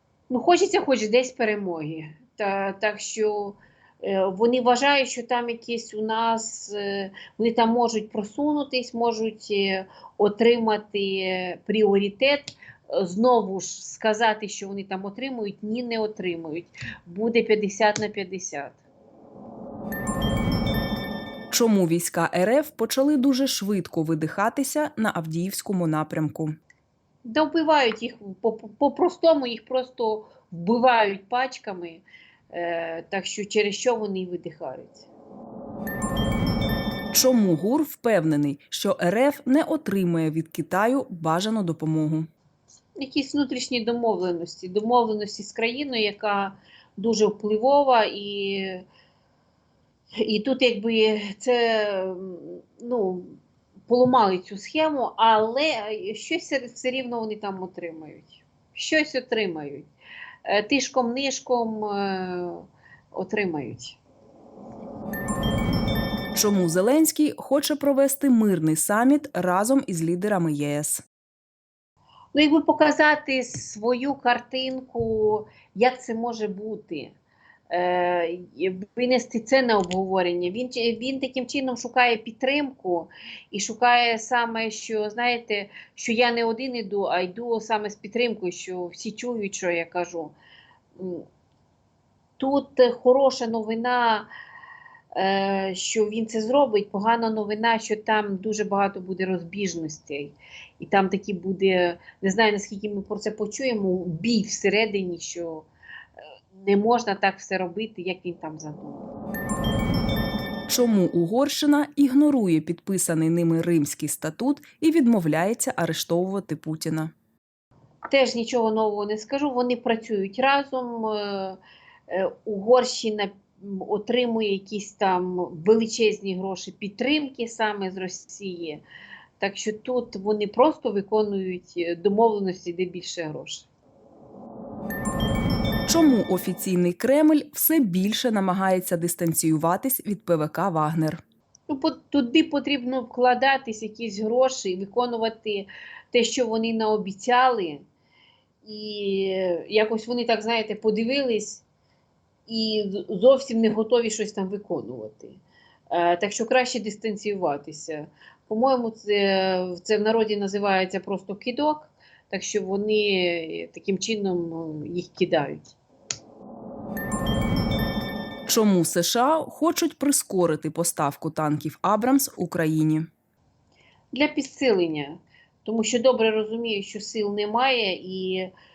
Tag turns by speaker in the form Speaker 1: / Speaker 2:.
Speaker 1: Ну, хочеться хоч десь перемоги. Та, так що е, вони вважають, що там якісь у нас, е, вони там можуть просунутись, можуть е, отримати пріоритет. Знову ж сказати, що вони там отримують, ні, не отримують. Буде 50 на 50.
Speaker 2: Чому війська РФ почали дуже швидко видихатися на Авдіївському напрямку?
Speaker 1: Да вбивають їх по- по- по-простому, їх просто вбивають пачками, е, так що через що вони і видихають.
Speaker 2: Чому ГУР впевнений, що РФ не отримує від Китаю бажану допомогу?
Speaker 1: якісь внутрішні домовленості, домовленості з країною, яка дуже впливова, і, і тут якби це ну, поламали цю схему, але щось все- рівно вони там отримають. Щось отримають. Е, Тишком-нишком е, отримають.
Speaker 2: Чому Зеленський хоче провести мирний саміт разом із лідерами ЄС?
Speaker 1: Ну, якби показати свою картинку, як це може бути, винести це на обговорення. Він, він таким чином шукає підтримку і шукає саме, що знаєте, що я не один іду, а йду саме з підтримкою, що всі чують, що я кажу. Тут е, хороша новина, е, що він це зробить. Погана новина, що там дуже багато буде розбіжностей. І там такі буде, не знаю наскільки ми про це почуємо, бій всередині, що е, не можна так все робити, як він там задумав.
Speaker 2: Чому Угорщина ігнорує підписаний ними Римський статут і відмовляється арештовувати Путіна?
Speaker 1: Теж нічого нового не скажу. Вони працюють разом. е, е, Угорщина отримує якісь там величезні гроші підтримки саме з Росії. Так що тут вони просто виконують е, домовленості, де більше грошей.
Speaker 2: Чому офіційний Кремль все більше намагається дистанціюватись від ПВК Вагнер?
Speaker 1: Ну, туди потрібно вкладатись якісь гроші, виконувати те, що вони наобіцяли. І якось вони так, знаєте, подивились і зовсім не готові щось там виконувати. Е, Так що краще дистанціюватися. По-моєму, це, це в народі називається просто кидок, так що вони таким чином е, їх кидають.
Speaker 2: Чому США хочуть прискорити поставку танків Абрамс Україні?
Speaker 1: Для підсилення, тому що добре розумію, що сил немає, і е,